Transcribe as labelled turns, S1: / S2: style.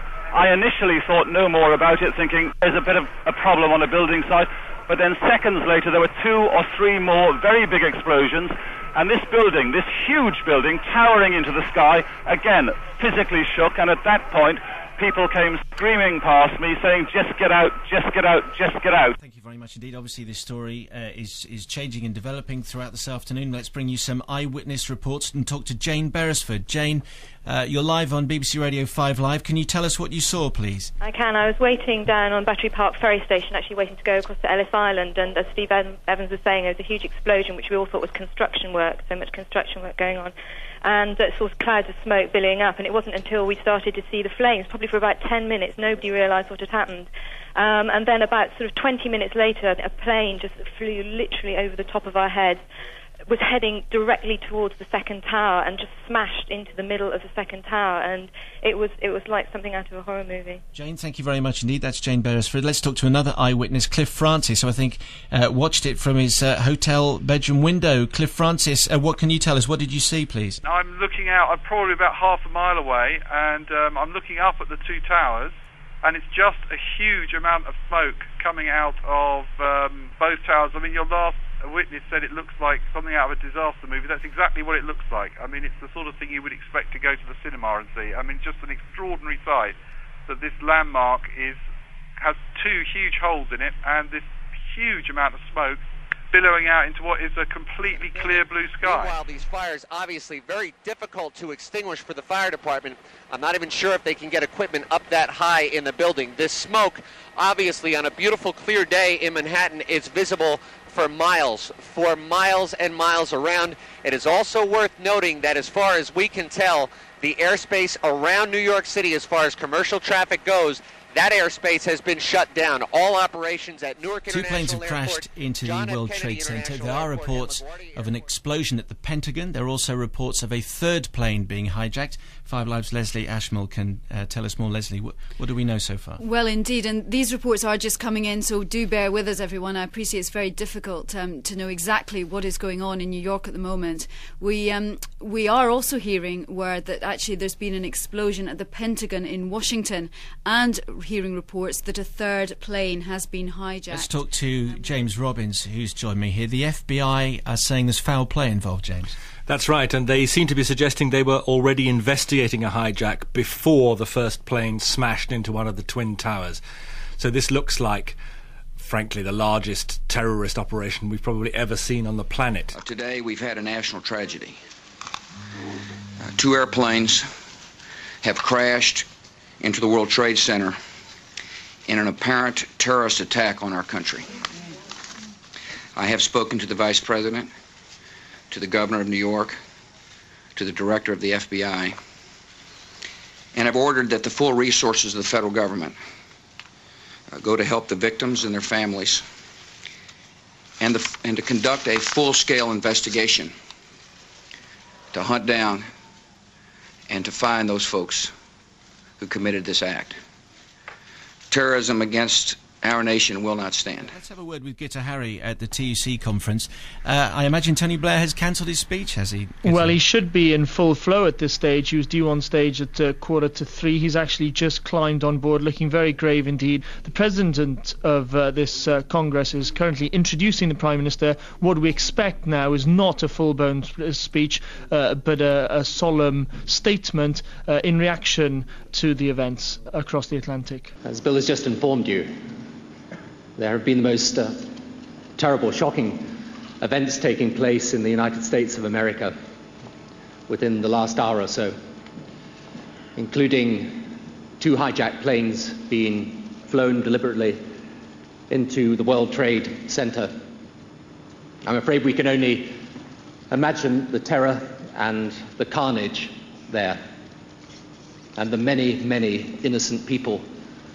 S1: I initially thought no more about it, thinking there's a bit of a problem on a building site. But then seconds later, there were two or three more very big explosions. And this building, this huge building, towering into the sky, again, physically shook. And at that point, people came screaming past me, saying, just get out, just get out, just get out.
S2: Thank you very much indeed. Obviously, this story uh, is is changing and developing throughout this afternoon. Let's bring you some eyewitness reports and talk to Jane Beresford. Jane, uh, you're live on BBC Radio 5 Live. Can you tell us what you saw, please?
S3: I can. I was waiting down on Battery Park ferry station, actually waiting to go across to Ellis Island. And as Steve Evans was saying, there was a huge explosion, which we all thought was construction work. So much construction work going on, and uh, saw clouds of smoke billowing up. And it wasn't until we started to see the flames, probably for about 10 minutes, nobody realised what had happened. Um, and then about sort of 20 minutes later, a plane just flew literally over the top of our heads was heading directly towards the second tower and just smashed into the middle of the second tower and it was it was like something out of a horror movie.
S2: Jane, thank you very much indeed. That's Jane Beresford. Let's talk to another eyewitness, Cliff Francis, who I think uh, watched it from his uh, hotel bedroom window. Cliff Francis, uh, what can you tell us? What did you see, please?
S4: Now I'm looking out. I'm probably about half a mile away, and um, I'm looking up at the two towers, and it's just a huge amount of smoke coming out of um, both towers. I mean, your last witness said it looks like something out of a disaster movie. That's exactly what it looks like. I mean, it's the sort of thing you would expect to go to the cinema and see. I mean, just an extraordinary sight that this landmark is has two huge holes in it, and this huge amount of smoke billowing out into what is a completely clear blue sky.
S5: Meanwhile, these fires obviously very difficult to extinguish for the fire department. I'm not even sure if they can get equipment up that high in the building. This smoke, obviously, on a beautiful clear day in Manhattan, is visible for miles, for miles and miles around. It is also worth noting that, as far as we can tell, the airspace around New York City, as far as commercial traffic goes, that airspace has been shut down. All operations at Newark
S2: Two planes
S5: International
S2: have crashed into
S5: John
S2: the
S5: F.
S2: World
S5: Kennedy
S2: Trade Center. There are
S5: Airport,
S2: reports of an explosion at the Pentagon. There are also reports of a third plane being hijacked. Five Lives' Leslie Ashmore can uh, tell us more. Leslie, wh- what do we know so far?
S6: Well, indeed, and these reports are just coming in, so do bear with us, everyone. I appreciate it's very difficult um, to know exactly what is going on in New York at the moment. We um, we are also hearing word that actually there's been an explosion at the Pentagon in Washington, and hearing reports that a third plane has been hijacked.
S2: Let's talk to James Robbins, who's joined me here. The FBI are saying there's foul play involved, James.
S7: That's right, and they seem to be suggesting they were already investigating a hijack before the first plane smashed into one of the twin towers. So this looks like, frankly, the largest terrorist operation we've probably ever seen on the planet.
S8: Today, we've had a national tragedy. Uh, two airplanes have crashed into the World Trade Center in an apparent terrorist attack on our country. I have spoken to the Vice President, to the Governor of New York, to the Director of the FBI, and have ordered that the full resources of the federal government uh, go to help the victims and their families, and, the, and to conduct a full scale investigation to hunt down and to find those folks who committed this act. Terrorism against our nation will not stand.
S2: Let's have a word with Guto Harri at the TUC conference. Uh, I imagine Tony Blair has cancelled his speech, has he? Guto?
S9: Well, he should be in full flow at this stage. He was due on stage at uh, quarter to three. He's actually just climbed on board, looking very grave indeed. The president of uh, this uh, Congress is currently introducing the Prime Minister. What we expect now is not a full blown speech, uh, but a, a, solemn statement uh, in reaction to the events across the Atlantic.
S10: As Bill has just informed you, there have been the most uh, terrible, shocking events taking place in the United States of America within the last hour or so, including two hijacked planes being flown deliberately into the World Trade Center. I'm afraid we can only imagine the terror and the carnage there, and the many, many innocent people